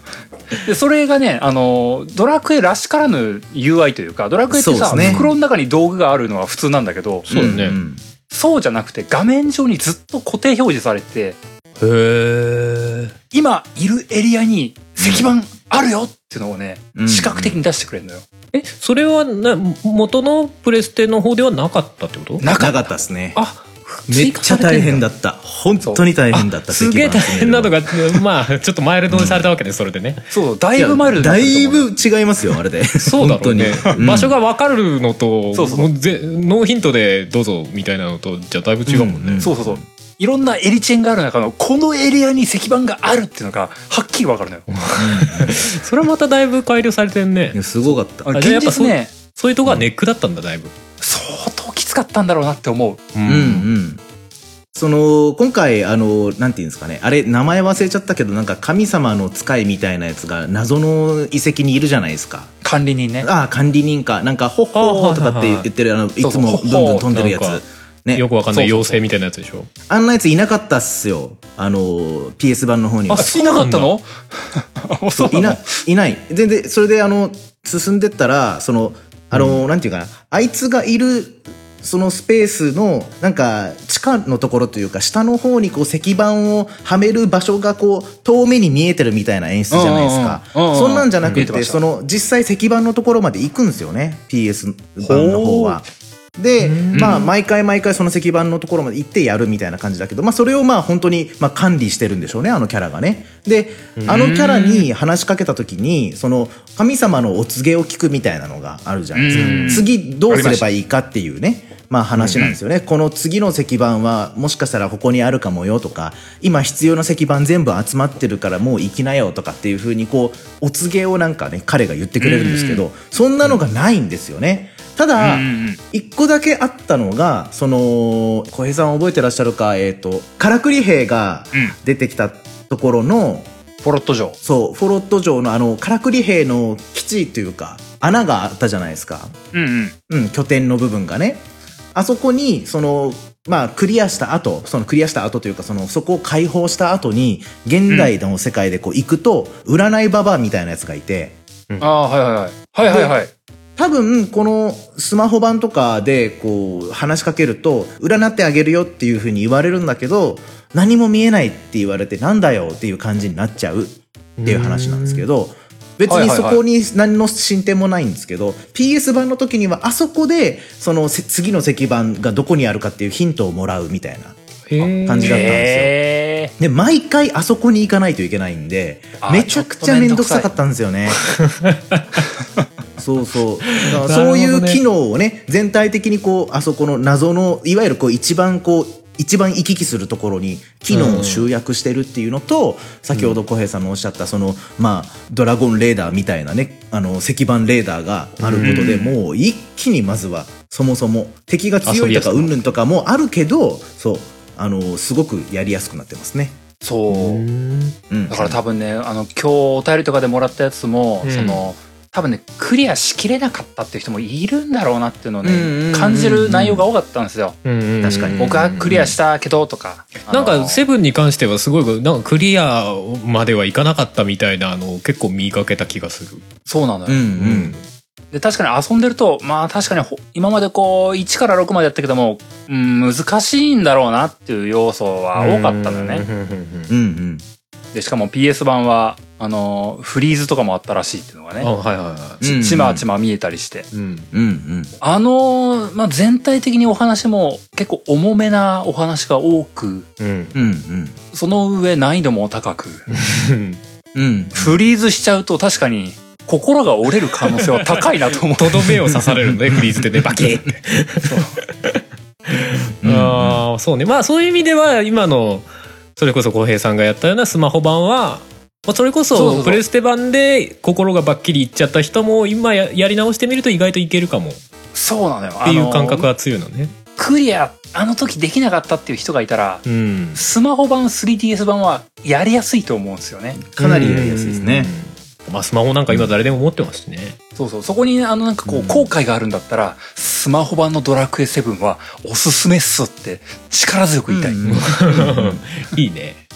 でそれがね、あのドラクエらしからぬ UI というかドラクエってそうさ、ですね袋の中に道具があるのは普通なんだけどそうだねんそうじゃなくて画面上にずっと固定表示されてへえ今いるエリアに石板あるよっていうのをね、うん視覚的に出してくれるのよ。えそれはな元のプレステの方ではなかったってことななかっかたったですねあめっちゃ大変だっった本当に大変だったすげえ大変なのががまあちょっとマイルドにされたわけでそれでねそうだいぶマイルドになだってると思いうぶ違いますよあれでそうだろうね本当にうん場所が分かるのとそうそうそうもうぜノーヒントでどうぞみたいなのとじゃだいぶ違うもんね、うんそうそうそう。いろんなエリチェンがある中の、このエリアに石板があるっていうのが、はっきりわかるのよ。それはまただいぶ改良されてんねすごかったあのあじゃあや現っぱ実ね、そういうとこがネックだったんだだいぶ相当きつかったんだろうなって思う。ううんうんその今回あのなんていうんですかねあれ名前忘れちゃったけどなんか神様の使いみたいなやつが謎の遺跡にいるじゃないですか管理人ね。ああ管理人かなんか「ほっほー」とかって言ってるあのいいはいつそもうブそうンブン飛んでるやほっほーつねよくわかんないそうそうそう妖精みたいなやつでしょあんなやついなかったっすよあの PS 版の方にはあいなかったのあそういななの、いない。全然、それで、あの、進んでったら、その、あの、なんていうかな、あいつがいる、そのスペースの、なんか、地下のところというか、下の方にこう、石板をはめる場所がこう、遠目に見えてるみたいな演出じゃないですか。うんうんうんうんうんそんなんじゃな見くえてまて、したその、実際石板のところまで行くんですよね、PS 版の方は。で、まあ、毎回毎回その石板のところまで行ってやるみたいな感じだけど、まあ、それをまあ、本当に、まあ、管理してるんでしょうね、あのキャラがね。で、あのキャラに話しかけた時に、その、神様のお告げを聞くみたいなのがあるじゃないうんですか。次、どうすればいいかっていうね。まあ話なんですよね、この次の石板はもしかしたらここにあるかもよとか今必要な石板全部集まってるからもう行きなよとかっていうふうにこうお告げをなんかね彼が言ってくれるんですけど、そんなのがないんですよね。ただ、一個だけあったのが、その、小平さん覚えてらっしゃるか、えっ、と、からくり兵が出てきたところの、ポロット城そう、フォロット城のあの、カラクリ兵の基地というか、穴があったじゃないですか。うんうんうん、拠点の部分がね。あそこに、その、まあ、クリアした後、そのクリアした後というか、その、そこを解放した後に、現代の世界でこう行くと、占いババアみたいなやつがいて、ああはいはいはいはいはいはい多分、このスマホ版とかで、こう、話しかけると、占ってあげるよっていう風に言われるんだけど、何も見えないって言われて、なんだよっていう感じになっちゃうっていう話なんですけど、別にそこに何の進展もないんですけど、PS 版の時にはあそこで、そのせ次の石版がどこにあるかっていうヒントをもらうみたいな。へえ感じだったんへえで、毎回あそこに行かないといけないんであ、ーめちゃくちゃめんどくさかったんですよね。そうそう。だからそういなるほうどね機能をね、全体的にこう、あそこの謎の、いわゆるこう、一番こう、一番行き来するところに機能を集約してるっていうのと、先ほど小平さんのおっしゃった、その、まあ、ドラゴンレーダーみたいなね、あの、石板レーダーがあることで、うんもう一気にまずは、そもそも敵が強遊びいとやすかくなるうんぬんとかもあるけど、そう、あの、すごくやりやすくなってますね。そううん。だから多分ねあの今日お便りとかでもらったやつも、うんその多分ねクリアしきれなかったっていう人もいるんだろうなっていうのをね、うんうんうんうん感じる内容が多かったんですよ、確確かに僕はクリアしたけどとか、なんあかのセブンに関してはすごいなんかクリアまではいかなかったみたいなのを結構見かけた気がする。そうなのうんよ、うん。で確かに遊んでるとまあ確かにほ今までこう1から6までやったけども、うん、難しいんだろうなっていう要素は多かったのよね、うんうん。でしかも PS 版はあのフリーズとかもあったらしいっていうのがあねはいはいはうんうんちちまちま見えたりしてい。うんうんうん。あのーまあ、全体的にお話も結構重めなお話が多く、うんうんうん。その上難易度も高く、うん。フリーズしちゃうと確かに心が折れる可能性は高いなと思う。とどめを刺されるのねフリーズでねバキッて。ああそうねまあそういう意味では今のそれこそ浩平さんがやったようなスマホ版は。まあそれこそうそうそそうプレステ版で心がばっきりいっちゃった人も今ややり直してみると意外といけるかもっそうなのよ。ていう感覚あのは強いのね。クリア、あの時できなかったっていう人がいたら、うん、スマホ版 3DS 版はやりやすいと思うんですよね。かなりやりやすいですね。うん。まあスマホなんか今誰でも持ってますしね。そうそう。そこにあのなんかこう後悔があるんだったら、スマホ版のドラクエ7はおすすめっすって力強く言いたい。うんうんいいね。